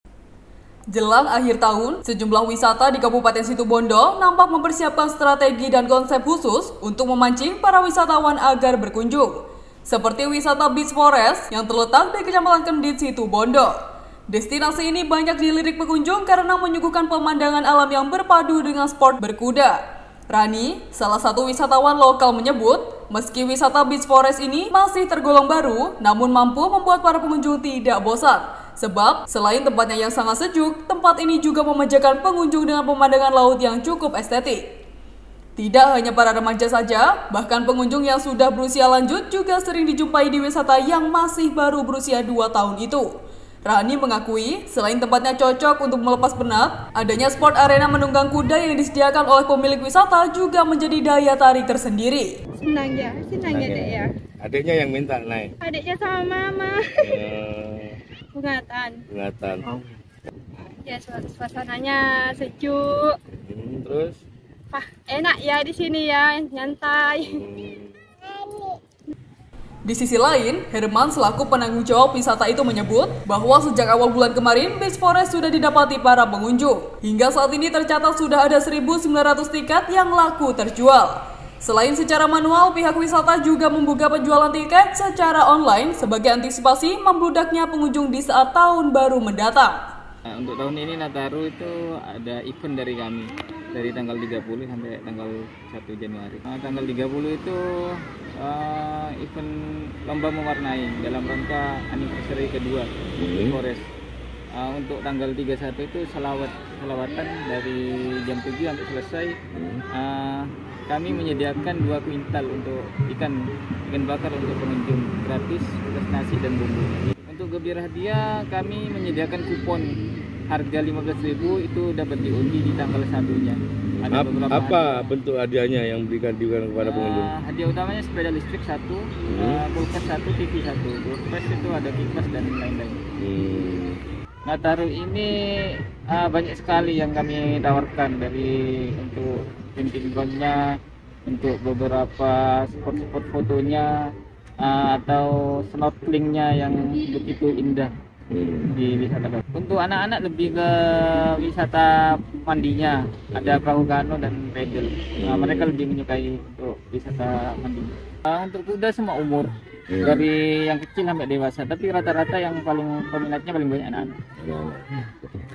Jelang akhir tahun, sejumlah wisata di Kabupaten Situbondo nampak mempersiapkan strategi dan konsep khusus untuk memancing para wisatawan agar berkunjung. Seperti wisata Beach Forest yang terletak di Kecamatan Kendit, Situbondo. Destinasi ini banyak dilirik pengunjung karena menyuguhkan pemandangan alam yang berpadu dengan sport berkuda. Rani, salah satu wisatawan lokal menyebut, meski wisata Beach Forest ini masih tergolong baru, namun mampu membuat para pengunjung tidak bosan. Sebab, selain tempatnya yang sangat sejuk, tempat ini juga memanjakan pengunjung dengan pemandangan laut yang cukup estetik. Tidak hanya para remaja saja, bahkan pengunjung yang sudah berusia lanjut juga sering dijumpai di wisata yang masih baru berusia 2 tahun itu. Rani mengakui, selain tempatnya cocok untuk melepas penat, adanya sport arena menunggang kuda yang disediakan oleh pemilik wisata juga menjadi daya tarik tersendiri. Senang ya, senang ya dek ya. Adiknya yang minta naik. Adiknya sama mama. Eh, Pengatan. Ingatan. Ya suasananya sejuk. Hmm, terus? Wah enak ya di sini ya, nyantai. Hmm, Di sisi lain, Herman selaku penanggung jawab wisata itu menyebut bahwa sejak awal bulan kemarin Beach Forest sudah didapati para pengunjung. Hingga saat ini tercatat sudah ada 1.900 tiket yang laku terjual. Selain secara manual, pihak wisata juga membuka penjualan tiket secara online sebagai antisipasi membludaknya pengunjung di saat tahun baru mendatang. Nah, untuk tahun ini Nataru itu ada event dari kami dari tanggal 30 sampai tanggal 1 Januari. Nah, tanggal 30 itu uh, event lomba mewarnai dalam rangka anniversary kedua di Forest. Uh, untuk tanggal 31 itu salawat salawatan dari jam 7 sampai selesai. Uh, kami menyediakan dua kuintal untuk ikan ikan bakar untuk pengunjung gratis plus nasi dan bumbu. Gembira hadiah kami menyediakan kupon harga 15.000 itu dapat diundi di tanggal satunya. Ada Ap- beberapa apa hadiah. bentuk hadiahnya yang diberikan diberikan kepada Eh, pengunjung? hadiah utamanya sepeda listrik satu, eh, kulkas satu, TV satu. Kulkas itu ada kipas dan lain-lain. Hmm. Nataru ini ah, banyak sekali yang kami tawarkan dari untuk groundnya, untuk beberapa spot-spot fotonya, ah, atau snorkelingnya yang begitu indah di wisata Batu. Untuk anak-anak lebih ke wisata mandinya, ada perahu kano dan pedal. Nah, mereka lebih menyukai untuk wisata mandi. Ah, untuk kuda semua umur, dari yang kecil sampai dewasa, tapi rata-rata yang paling peminatnya paling banyak anak-anak.